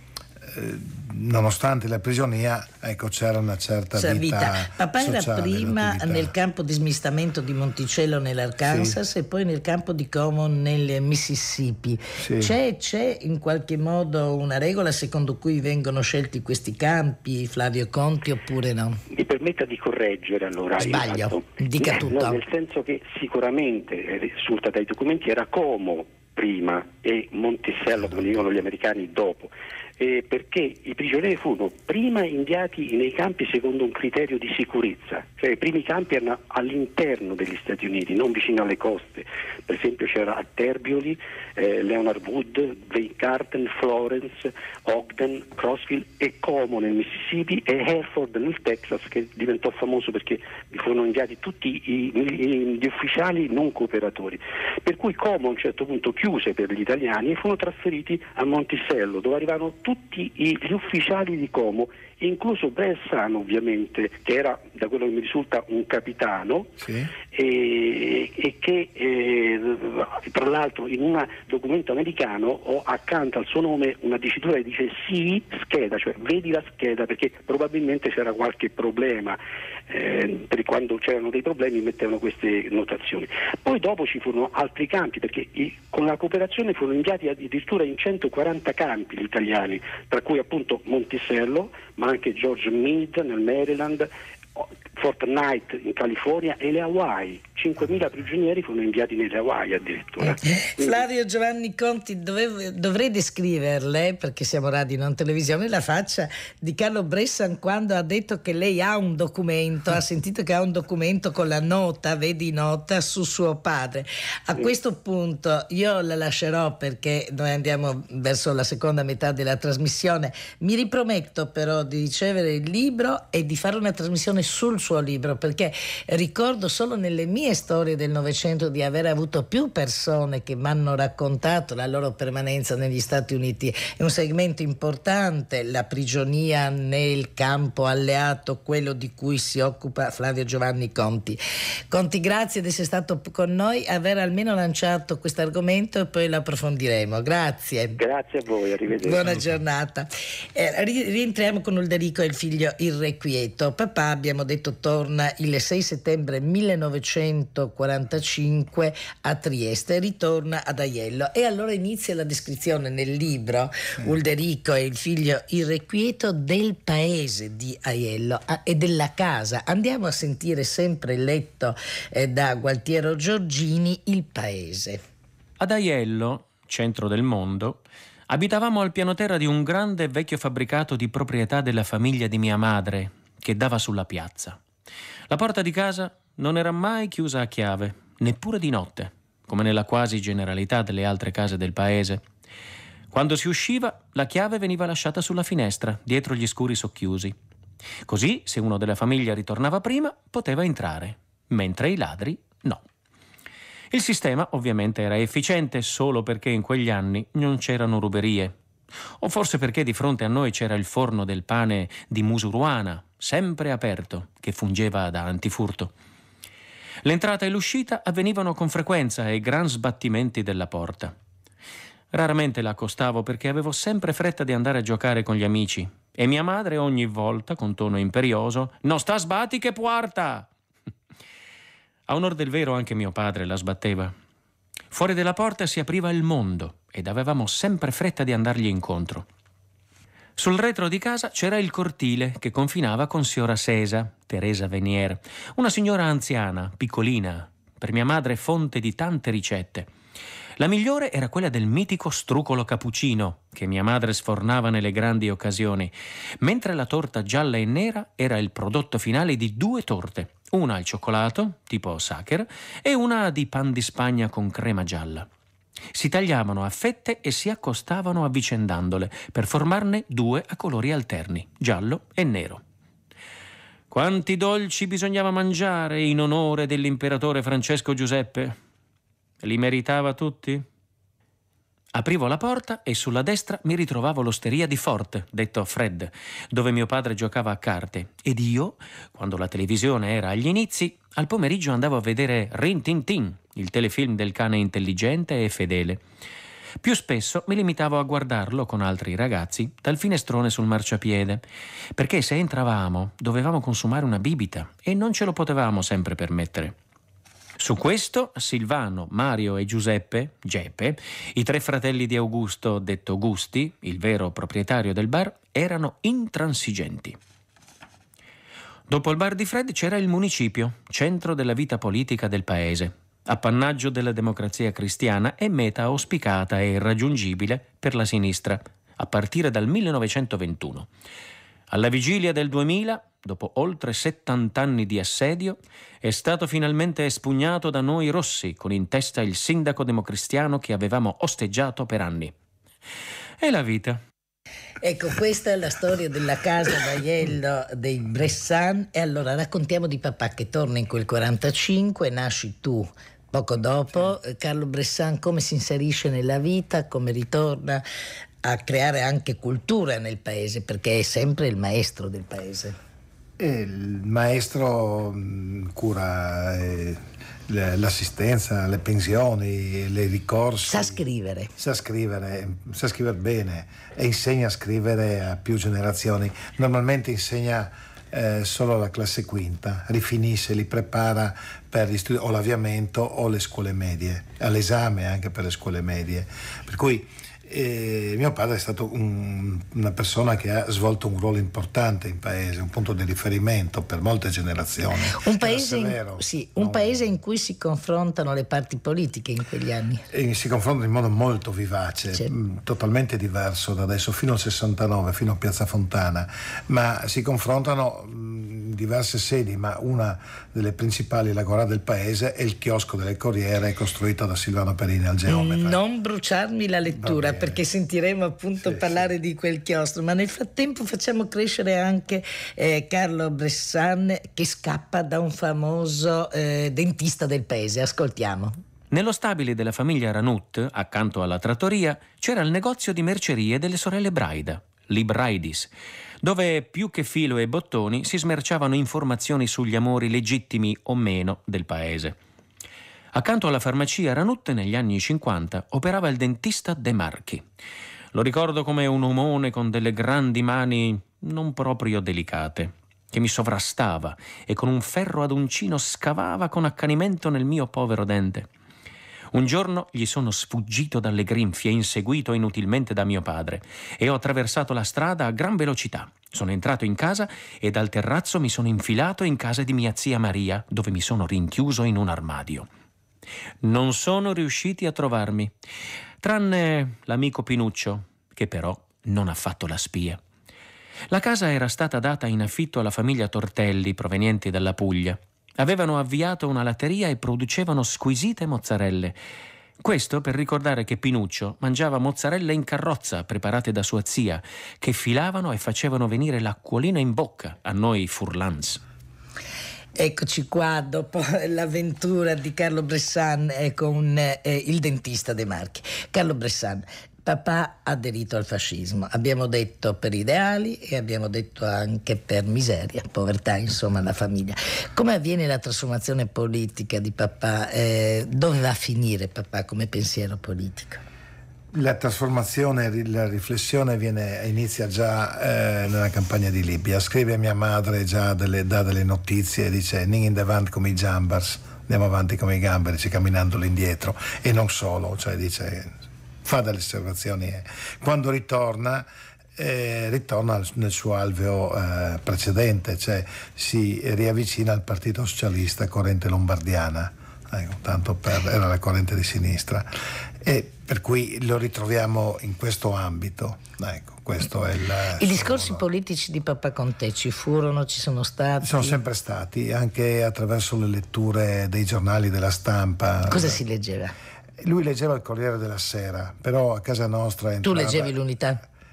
nonostante la prigionia, ecco, c'era una certa vita. vita. Papà era prima nel campo di smistamento di Monticello nell'Arkansas e poi nel campo di Common nel Mississippi. Sì. C'è, c'è in qualche modo una regola secondo cui vengono scelti questi campi, Flavio Conti, oppure no? Mi permetta di correggere allora. Sbaglio, dica Eh, tutto. no, nel senso che sicuramente risulta dai documenti era Como prima e Monticello, come dicono gli americani, dopo. Eh, perché i prigionieri furono prima inviati nei campi secondo un criterio di sicurezza, cioè i primi campi erano all'interno degli Stati Uniti, non vicino alle coste. Per esempio c'era a Terbioli, eh, Leonard Wood, Weingarten, Florence, Ogden, Crossville e Como nel Mississippi e Hereford nel Texas che diventò famoso perché vi furono inviati tutti i- i- gli ufficiali non cooperatori. Per cui Como a un certo punto chiuse per gli italiani e furono trasferiti a Monticello dove arrivarono tutti i- gli ufficiali di Como incluso Bressan ovviamente che era da quello che mi risulta un capitano Sì. e, e che eh, tra l'altro in un documento americano ho accanto al suo nome una dicitura che dice sì scheda, cioè vedi la scheda perché probabilmente c'era qualche problema, eh, per quando c'erano dei problemi mettevano queste notazioni. Poi dopo ci furono altri campi perché i- con la cooperazione furono inviati addirittura in 140 campi gli italiani, tra cui appunto Monticello, ma anche George Meade nel Maryland, Fort Knight in California e le Hawaii. 5.000 prigionieri furono inviati nelle Hawaii addirittura. Quindi- Flavio Giovanni Conti, dovevo- dovrei descriverle, perché siamo radio non televisione, la faccia di Carlo Bressan quando ha detto che lei ha un documento, ha sentito che ha un documento con la nota, vedi nota, su suo padre. A questo punto io la lascerò perché noi andiamo verso la seconda metà della trasmissione. Mi riprometto però di ricevere il libro e di fare una trasmissione sul suo libro, perché ricordo solo nelle mie storie del Novecento di aver avuto più persone che mi hanno raccontato la loro permanenza negli Stati Uniti. È un segmento importante, la prigionia nel campo alleato, quello di cui si occupa Flavio Giovanni Conti. Conti, grazie di essere stato con noi, aver almeno lanciato questo argomento e poi lo approfondiremo. Grazie. Grazie a voi, arrivederci. Buona giornata. Eh, ri- rientriamo con Ulderico e il figlio irrequieto. Papà, abbiamo detto, torna il 6 settembre 1945 a Trieste, ritorna ad Aiello. E allora inizia la descrizione nel libro Ulderico e il figlio irrequieto del paese di Aiello ah, e della casa. Andiamo a sentire sempre letto eh, da Gualtiero Giorgini il paese. Ad Aiello, centro del mondo, abitavamo al piano terra di un grande e vecchio fabbricato di proprietà della famiglia di mia madre, che dava sulla piazza. La porta di casa non era mai chiusa a chiave, neppure di notte, come nella quasi generalità delle altre case del paese. Quando si usciva, la chiave veniva lasciata sulla finestra, dietro gli scuri socchiusi. Così, se uno della famiglia ritornava prima, poteva entrare, mentre i ladri no. Il sistema ovviamente era efficiente solo perché in quegli anni non c'erano ruberie. O forse perché di fronte a noi c'era il forno del pane di Musuruana, sempre aperto, che fungeva da antifurto. L'entrata e l'uscita avvenivano con frequenza e gran sbattimenti della porta. Raramente la accostavo perché avevo sempre fretta di andare a giocare con gli amici e mia madre ogni volta, con tono imperioso, «Non sta sbatti che puarta!» A onor del vero anche mio padre la sbatteva. Fuori della porta si apriva il mondo ed avevamo sempre fretta di andargli incontro. Sul retro di casa c'era il cortile che confinava con signora Sesa, Teresa Venier, una signora anziana, piccolina, per mia madre fonte di tante ricette. La migliore era quella del mitico strucolo cappuccino, che mia madre sfornava nelle grandi occasioni, mentre la torta gialla e nera era il prodotto finale di due torte, una al cioccolato, tipo Sacher, e una di pan di Spagna con crema gialla. Si tagliavano a fette e si accostavano avvicendandole per formarne due a colori alterni, giallo e nero. Quanti dolci bisognava mangiare in onore dell'imperatore Francesco Giuseppe? Li meritava tutti? Aprivo la porta e sulla destra mi ritrovavo l'osteria di Fort, detto Fred, dove mio padre giocava a carte, ed io, quando la televisione era agli inizi, al pomeriggio andavo a vedere Rin Tin Tin, il telefilm del cane intelligente e fedele. Più spesso mi limitavo a guardarlo con altri ragazzi dal finestrone sul marciapiede, perché se entravamo dovevamo consumare una bibita e non ce lo potevamo sempre permettere. Su questo Silvano, Mario e Giuseppe, Geppe, i tre fratelli di Augusto, detto Gusti, il vero proprietario del bar, erano intransigenti. Dopo il bar di Fred c'era il municipio, centro della vita politica del paese, appannaggio della democrazia cristiana e meta auspicata e irraggiungibile per la sinistra, a partire dal 1921. Alla vigilia del 2000, dopo oltre 70 anni di assedio, è stato finalmente espugnato da noi rossi, con in testa il sindaco democristiano che avevamo osteggiato per anni. E la vita. Ecco, questa è la storia della casa d'Aiello dei Bressan e allora raccontiamo di papà che torna in quel 45, nasci tu poco dopo, Carlo Bressan come si inserisce nella vita, come ritorna a creare anche cultura nel paese, perché è sempre il maestro del paese. Il maestro mm, cura eh, l'assistenza, le pensioni, le ricorsi. Sa scrivere. Sa scrivere, sa scrivere bene e insegna a scrivere a più generazioni. Normalmente insegna eh, solo alla classe quinta, rifinisce, li prepara per gli studi o l'avviamento o le scuole medie, all'esame anche per le scuole medie. Per cui e mio padre è stato un, una persona che ha svolto un ruolo importante in paese, un punto di riferimento per molte generazioni. Un, paese in, sì, un paese in, cui si confrontano le parti politiche in quegli anni. E si confrontano in modo molto vivace, mh, totalmente diverso da adesso, fino al 69, fino a Piazza Fontana, ma si confrontano mh, in diverse sedi, ma una delle principali, l'agora del paese, è il chiosco delle Corriere costruito da Silvano Perini al geometra. Non bruciarmi la lettura perché sentiremo appunto sì, parlare sì. di quel chiostro, ma nel frattempo facciamo crescere anche eh, Carlo Bressan che scappa da un famoso eh, dentista del paese. Ascoltiamo. Nello stabile della famiglia Ranut, accanto alla trattoria, c'era il negozio di mercerie delle sorelle Braida, Libraidis, dove più che filo e bottoni si smerciavano informazioni sugli amori legittimi o meno del paese. Accanto alla farmacia Ranutte negli anni 50 operava il dentista De Marchi. Lo ricordo come un omone con delle grandi mani non proprio delicate, che mi sovrastava e con un ferro ad uncino scavava con accanimento nel mio povero dente. Un giorno gli sono sfuggito dalle grinfie, inseguito inutilmente da mio padre, e ho attraversato la strada a gran velocità. Sono entrato in casa e dal terrazzo mi sono infilato in casa di mia zia Maria, dove mi sono rinchiuso in un armadio. Non sono riusciti a trovarmi, tranne l'amico Pinuccio, che però non ha fatto la spia. La casa era stata data in affitto alla famiglia Tortelli, provenienti dalla Puglia. Avevano avviato una latteria e producevano squisite mozzarelle. Questo per ricordare che Pinuccio mangiava mozzarelle in carrozza preparate da sua zia, che filavano e facevano venire l'acquolina in bocca a noi furlans. Eccoci qua dopo l'avventura di Carlo Bressan eh, con eh, il dentista De Marchi. Carlo Bressan, papà ha aderito al fascismo, abbiamo detto per ideali e abbiamo detto anche per miseria, povertà, insomma, la famiglia. Come avviene la trasformazione politica di papà? Eh, dove va a finire papà come pensiero politico? La trasformazione, la riflessione viene, inizia già eh, nella campagna di Libia. Scrive a mia madre già delle, dà delle notizie dice Ning in davanti come i jambers, andiamo avanti come i gamberi, camminando indietro. E non solo, cioè dice, fa delle osservazioni. Quando ritorna, eh, ritorna nel suo alveo eh, precedente, cioè si riavvicina al Partito Socialista corrente lombardiana, ecco, tanto per, era la corrente di sinistra e per cui lo ritroviamo in questo ambito. Ecco, questo è il, I discorsi ruolo. politici di Papa Conte ci furono, ci sono stati? Sono sempre stati, anche attraverso le letture dei giornali della stampa. Cosa si leggeva? Lui leggeva il Corriere della Sera, però a casa nostra entrava... Tu leggevi l'unità?